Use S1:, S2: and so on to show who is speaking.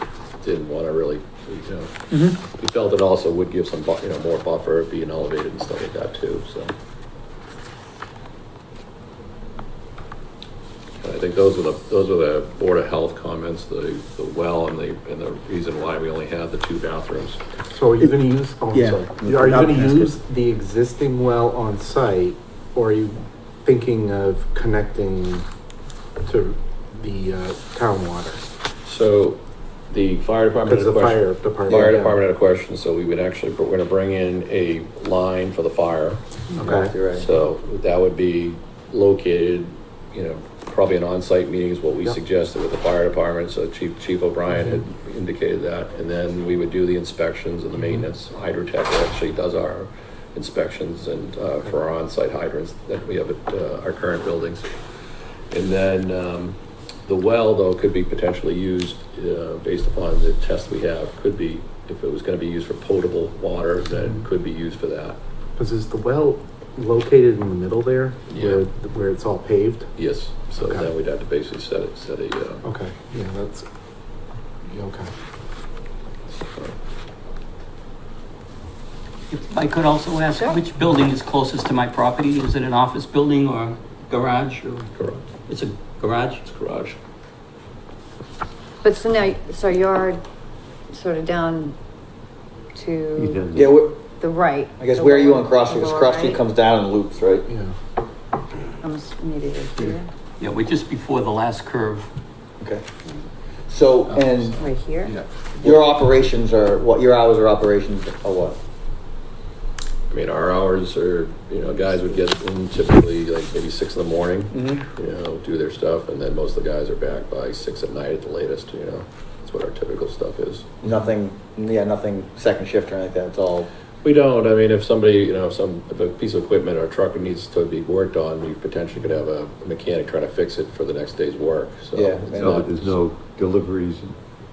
S1: didn't wanna really, you know. We felt it also would give some, bu- you know, more buffer, being elevated and stuff like that too, so. And I think those are the, those are the Board of Health comments, the, the well and the, and the reason why we only have the two bathrooms.
S2: So are you gonna use, oh, I'm
S3: Yeah.
S2: sorry, are you
S3: No,
S2: gonna
S3: that's
S2: use the existing well on site? Or are you thinking of connecting to the, uh, town water?
S1: So the fire department.
S2: Cause
S1: had a
S2: the
S1: question.
S2: fire department.
S1: Fire
S2: yeah.
S1: department had a question, so we would actually, we're gonna bring in a line for the fire.
S2: Okay,
S1: So that would be located, you know, probably an on-site meeting is what we
S2: Yeah.
S1: suggested with the fire department, so Chief, Chief O'Brien had indicated that. And then we would do the inspections and the maintenance, Hydrotech actually does our inspections and, uh, for our on-site hydrants that we have at, uh, our current buildings. And then, um, the well though could be potentially used, uh, based upon the test we have, could be, if it was gonna be used for potable water, then could be used for that.
S2: cause is the well located in the middle there? Where,
S1: Yeah.
S2: where it's all paved?
S1: Yes, so
S2: Okay.
S1: then we'd have to basically set it, set a, uh,
S2: Okay, yeah, that's, yeah, okay.
S4: If I could also ask, which building is closest to my property? Is it an office building or garage or?
S1: garage,
S4: It's a garage?
S1: it's garage.
S5: But so now, so you're sort of down to
S3: Yeah, wh-
S5: the right.
S3: I guess
S5: the
S3: where are you
S5: lower-
S3: on Cross Street?
S5: the
S3: 'Cause
S5: lower
S3: Cross Street
S5: right.
S3: comes down and loops, right?
S2: Yeah,
S5: I'm just immediately here,
S4: Yeah, we're just before the last curve.
S3: Okay. So, and
S5: right here.
S3: your operations are, what, your hours of operations are what?
S1: I mean, our hours are, you know, guys would get in typically like maybe six in the morning,
S3: Mm-hmm.
S1: you know, do their stuff, and then most of the guys are back by six at night at the latest, you know? That's what our typical stuff is.
S3: Nothing, yeah, nothing second shift or anything like that, it's all,
S1: We don't, I mean, if somebody, you know, some, if a piece of equipment or truck needs to be worked on, we potentially could have a mechanic trying to fix it for the next day's work, so.
S3: Yeah,
S1: it's
S3: man.
S6: No,
S1: not-
S6: there's no deliveries.